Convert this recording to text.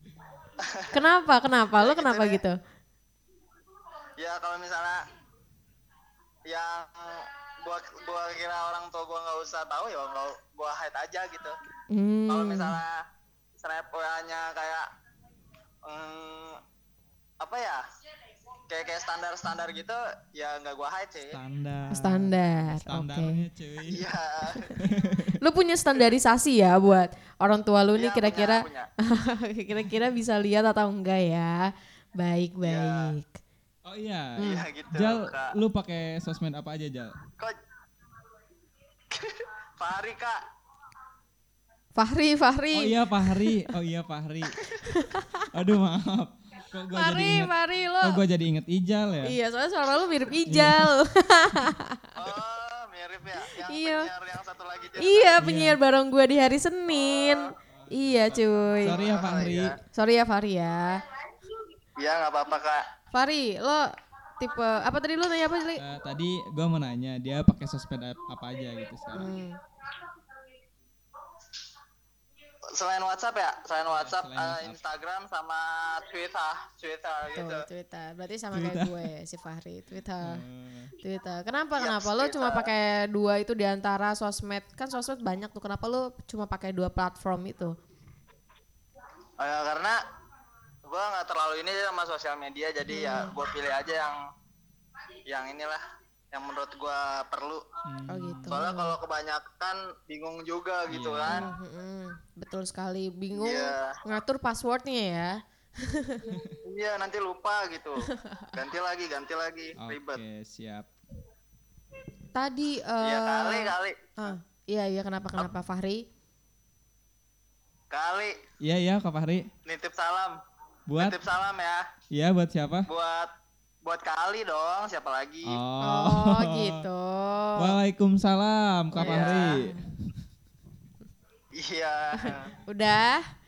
Kenapa? Kenapa? Lo kenapa gitu? Ya kalau misalnya yang gua gua kira orang tua gua nggak usah tahu ya gua gua hide aja gitu. Kalau Hmm. misalnya snap WA-nya kayak mm, apa ya? Kayak kayak standar-standar gitu ya nggak gua hide sih. Standar. Standar, oke. Standarnya cuy. Iya. Hmm. Lu punya standarisasi ya buat orang tua lu nih Iya, kira-kira punya, kira-kira bisa lihat atau enggak ya? Baik, baik. Oh iya. Iya gitu. Jal, Kak. lu pakai sosmed apa aja Jal? Kok Fahri kak Fahri, Fahri. Oh iya Pak Hari, oh iya Pak Hari. Aduh maaf. Kok gua jadi Fahri, inget, Fahri lo. kok gua jadi inget Ijal ya? Iya, soalnya suara lu mirip Ijal. Oh, mirip ya. Yang Iya. penyiar yang satu lagi dia. iya, penyiar bareng gua di hari Senin. Iya, cuy. Sorry ya Pak Hari. Sorry ya Fahri ya. Iya, nggak apa-apa, Kak. Fahri, lo tipe apa tadi lo tanya apa sih? Li? Eh, tadi gua mau nanya dia pakai sosmed ap- apa aja gitu sekarang. Hmm. Selain WhatsApp ya, selain WhatsApp, Iya, selain eh, WhatsApp. Instagram sama Twitter, Twitter gitu. Hmm, Tuh, Twitter. Berarti sama kayak gue ya, si Fahri, Hmm. Twitter. Eh, Twitter. Gitu. Iya, Kenapa? Kenapa lo cuma eh, pakai dua itu di antara sosmed? Kan sosmed banyak tuh. Kenapa lo cuma pakai dua platform itu? Eh, karena gua nggak terlalu ini sama sosial media, jadi ya Hmm. gua pilih aja yang yang inilah yang menurut gua perlu. hmm. Oh gitu. Hmm, Soalnya kalau kebanyakan bingung juga gitu Iya. kan. Mm-mm. Betul sekali. Bingung Iya. ngatur passwordnya ya. Iya, nanti lupa gitu. Ganti lagi, ganti lagi, Oke, ribet. siap. Tadi Iya, eh, kali kali. ah, iya iya kenapa kenapa Fahri? Kali Iya iya Kak Fahri. nitip salam. Buat Nitip salam ya iya buat siapa? buat buat kali dong, siapa lagi? Oh, gitu. Hmm, Waalaikumsalam Kak Iya. Fahri. Iya. Udah?